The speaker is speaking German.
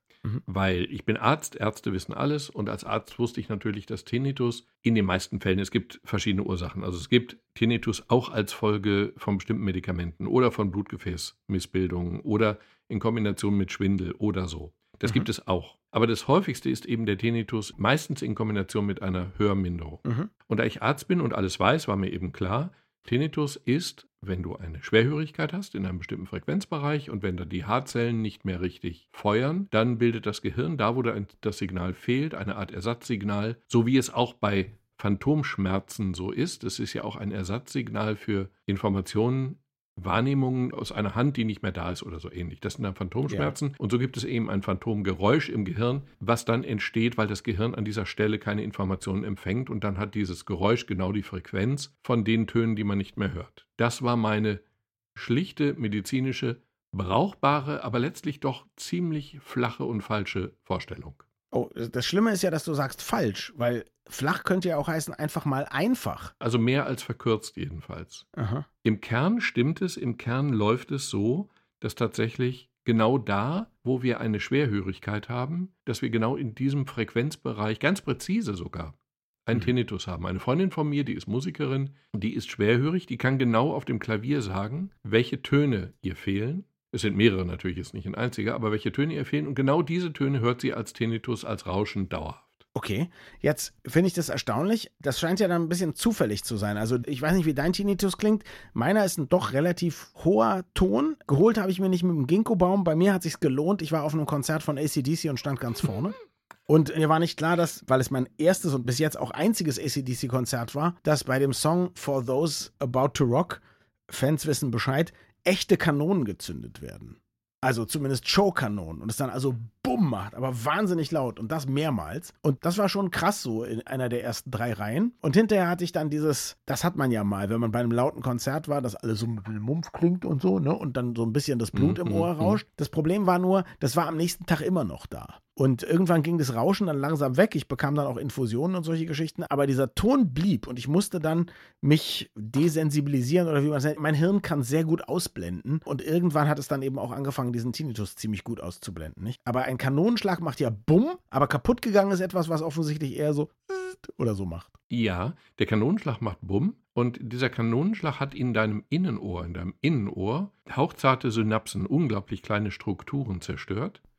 Mhm. Weil ich bin Arzt, Ärzte wissen alles und als Arzt wusste ich natürlich, dass Tinnitus in den meisten Fällen, es gibt verschiedene Ursachen. Also es gibt Tinnitus auch als Folge von bestimmten Medikamenten oder von Blutgefäßmissbildungen oder in Kombination mit Schwindel oder so. Das mhm. gibt es auch. Aber das häufigste ist eben der Tinnitus, meistens in Kombination mit einer Hörminderung. Mhm. Und da ich Arzt bin und alles weiß, war mir eben klar, Tinnitus ist, wenn du eine Schwerhörigkeit hast in einem bestimmten Frequenzbereich und wenn da die Haarzellen nicht mehr richtig feuern, dann bildet das Gehirn da, wo das Signal fehlt, eine Art Ersatzsignal, so wie es auch bei Phantomschmerzen so ist. Es ist ja auch ein Ersatzsignal für Informationen Wahrnehmungen aus einer Hand, die nicht mehr da ist oder so ähnlich. Das sind dann Phantomschmerzen. Ja. Und so gibt es eben ein Phantomgeräusch im Gehirn, was dann entsteht, weil das Gehirn an dieser Stelle keine Informationen empfängt und dann hat dieses Geräusch genau die Frequenz von den Tönen, die man nicht mehr hört. Das war meine schlichte medizinische, brauchbare, aber letztlich doch ziemlich flache und falsche Vorstellung. Oh, das Schlimme ist ja, dass du sagst falsch, weil flach könnte ja auch heißen einfach mal einfach. Also mehr als verkürzt jedenfalls. Aha. Im Kern stimmt es, im Kern läuft es so, dass tatsächlich genau da, wo wir eine Schwerhörigkeit haben, dass wir genau in diesem Frequenzbereich, ganz präzise sogar, einen mhm. Tinnitus haben. Eine Freundin von mir, die ist Musikerin, die ist schwerhörig, die kann genau auf dem Klavier sagen, welche Töne ihr fehlen es sind mehrere natürlich, ist nicht ein einziger, aber welche Töne ihr fehlen. Und genau diese Töne hört sie als Tinnitus, als Rauschen dauerhaft. Okay, jetzt finde ich das erstaunlich. Das scheint ja dann ein bisschen zufällig zu sein. Also ich weiß nicht, wie dein Tinnitus klingt. Meiner ist ein doch relativ hoher Ton. Geholt habe ich mir nicht mit dem Ginkgo-Baum. Bei mir hat sich gelohnt. Ich war auf einem Konzert von ACDC und stand ganz vorne. Und mir war nicht klar, dass, weil es mein erstes und bis jetzt auch einziges ACDC-Konzert war, dass bei dem Song For Those About to Rock, Fans wissen Bescheid, echte Kanonen gezündet werden. Also zumindest Showkanonen. Und es dann also Bumm macht, aber wahnsinnig laut. Und das mehrmals. Und das war schon krass so in einer der ersten drei Reihen. Und hinterher hatte ich dann dieses, das hat man ja mal, wenn man bei einem lauten Konzert war, dass alles so mit dem Mumpf klingt und so, ne? Und dann so ein bisschen das Blut mhm, im Ohr mhm, mhm. rauscht. Das Problem war nur, das war am nächsten Tag immer noch da. Und irgendwann ging das Rauschen dann langsam weg. Ich bekam dann auch Infusionen und solche Geschichten. Aber dieser Ton blieb und ich musste dann mich desensibilisieren oder wie man es nennt. Mein Hirn kann sehr gut ausblenden. Und irgendwann hat es dann eben auch angefangen, diesen Tinnitus ziemlich gut auszublenden. Nicht? Aber ein Kanonenschlag macht ja Bumm. Aber kaputt gegangen ist etwas, was offensichtlich eher so oder so macht. Ja, der Kanonenschlag macht Bumm. Und dieser Kanonenschlag hat in deinem Innenohr, in deinem Innenohr, hauchzarte Synapsen, unglaublich kleine Strukturen zerstört